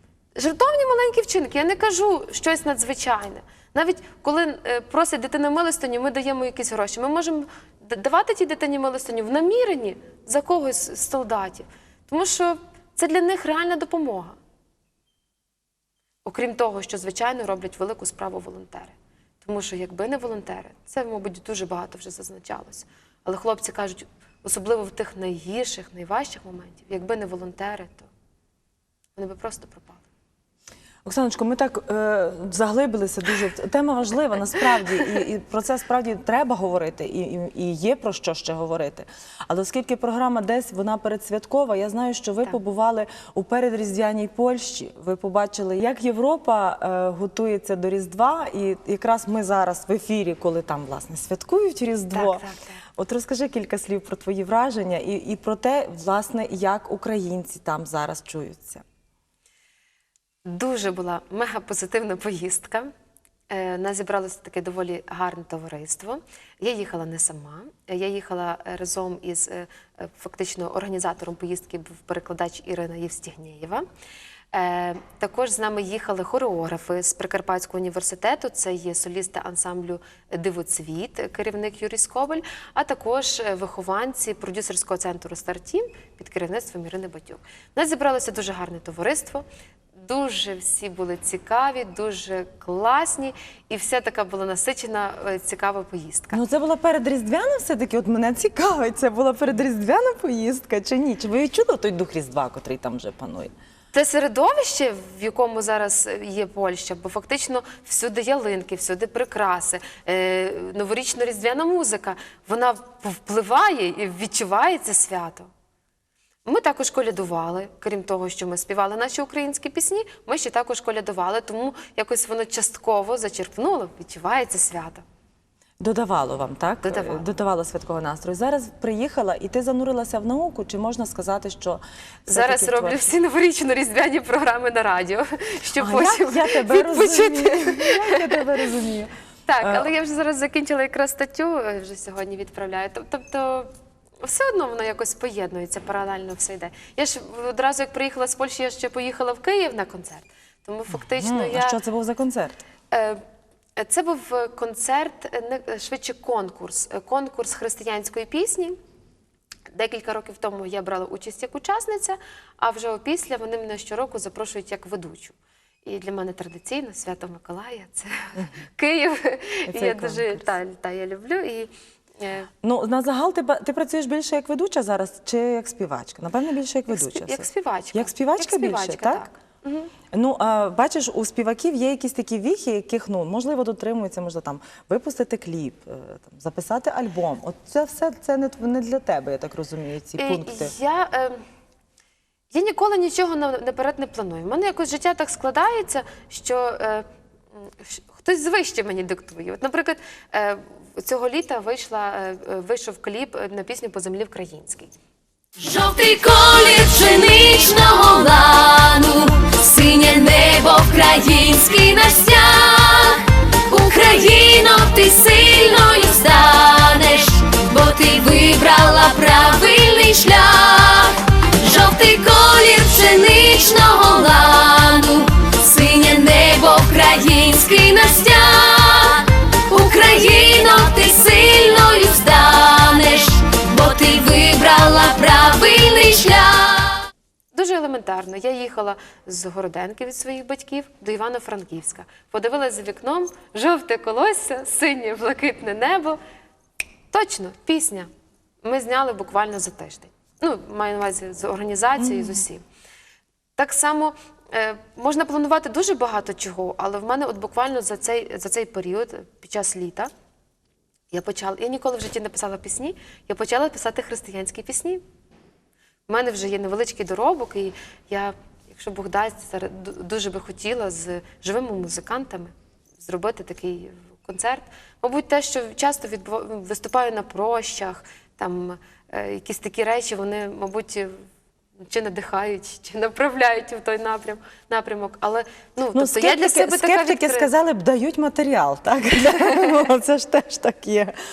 жертовні маленькі вчинки, я не кажу щось надзвичайне. Навіть коли е, просять дитина милостиню, ми даємо якісь гроші. Ми можемо давати тій дитині милостиню в наміренні за когось з солдатів, тому що це для них реальна допомога. Окрім того, що звичайно роблять велику справу волонтери. Тому що якби не волонтери, це, мабуть, дуже багато вже зазначалося. Але хлопці кажуть, особливо в тих найгірших, найважчих моментів, якби не волонтери, то вони би просто пропали. Оксаночко, ми так е, заглибилися дуже. Тема важлива насправді, і, і про це справді треба говорити, і, і, і є про що ще говорити. Але оскільки програма десь вона передсвяткова, я знаю, що ви Так. побували у передріздвяній Польщі. Ви побачили, як Європа е, готується до Різдва, і якраз ми зараз в ефірі, коли там власне святкують Різдво. Так, так, так. От розкажи кілька слів про твої враження і, і про те, власне, як українці там зараз чуються. Дуже була мега позитивна поїздка. Е, Нас зібралося таке доволі гарне товариство. Я їхала не сама, я їхала е, разом із е, фактично організатором поїздки був перекладач Ірина Євстігнєєва. Також з нами їхали хореографи з Прикарпатського університету. Це є солісти ансамблю Дивоцвіт, керівник Юрій Скобель, а також вихованці продюсерського центру Стартім під керівництвом Ірини Батюк. Нас зібралося дуже гарне товариство. Дуже всі були цікаві, дуже класні, і вся така була насичена, е, цікава поїздка. Ну, це була передріздвяна все-таки. От мене цікавить, це була передріздвяна поїздка чи ні? Чи ви відчули той дух Різдва, котрий там вже панує? Те середовище, в якому зараз е, є Польща, бо фактично всюди ялинки, всюди прикраси, е, новорічно-різдвяна музика, вона впливає і відчуває це свято. Ми також колядували, крім того, що ми співали наші українські пісні, ми ще також колядували, тому якось воно частково зачерпнуло, відчувається свято. Додавало вам, так? Додавало. Додавало святкового настрою. Зараз приїхала і ти занурилася в науку, чи можна сказати, що Зараз роблю всі новорічно-різдвяні програми на радіо, щоб А, потім я тебе відпочити. розумію. Як я тебе розумію. Так, Е, але я вже зараз закінчила якраз статтю, е, вже сьогодні відправляю. Тоб- Тобто, все одно воно якось поєднується, паралельно все йде. Я ж одразу, як приїхала з Польщі, я ще поїхала в Київ на концерт. Тому фактично М, я. А що це був за концерт? Е, Це був е, концерт, е, не- швидше конкурс, конкурс християнської пісні. Декілька років тому я брала участь як учасниця, а вже опісля вони мене щороку запрошують як ведучу. І для мене традиційно свято Миколая це Київ. І я дуже та, та, я люблю. І, Ну, на загал ти, ти працюєш більше як ведуча зараз, чи як співачка? Напевно, більше як як, ведуча. як співачка. Як співачка більше, співачка, так? Ну, а, бачиш, у співаків є якісь такі віхи, яких ну можливо дотримуються, можна там випустити кліп, е, там записати альбом. От це все це не, не для тебе, я так розумію, ці Е, пункти. Я, е, я ніколи нічого наперед не планую. У мене якось життя так складається, що е, хтось звище мені диктує. От, наприклад, е, цього літа вийшла, е, е, вийшов кліп на пісню по землі українській. Жовтий колір пшеничного лану, синє небо український наш стяг. Україно, ти сильною станеш, бо ти вибрала правильний шлях. Жовтий колір пшеничного лану, Дуже елементарно. Я їхала з Городенки від своїх батьків до Івано-Франківська. Подивилася за вікном жовте колосся, синє блакитне небо. Точно, пісня. Ми зняли буквально за тиждень. Ну, маю на увазі з організацією, з усім. Так само Е, можна планувати дуже багато чого, але в мене от буквально за цей, за цей період, під час літа, я почала. Я ніколи в житті не писала пісні, я почала писати християнські пісні. У мене вже є невеличкий доробок, і я, якщо Бог дасть, дуже би хотіла з живими музикантами зробити такий концерт. Мабуть, те, що часто виступаю на прощах, там е, якісь такі речі, вони, мабуть, чи надихають, чи направляють в той напрям, напрямок. Але ну, тобто я для себе така скептики сказали б, дають матеріал, так? Ну, Це ж теж так є.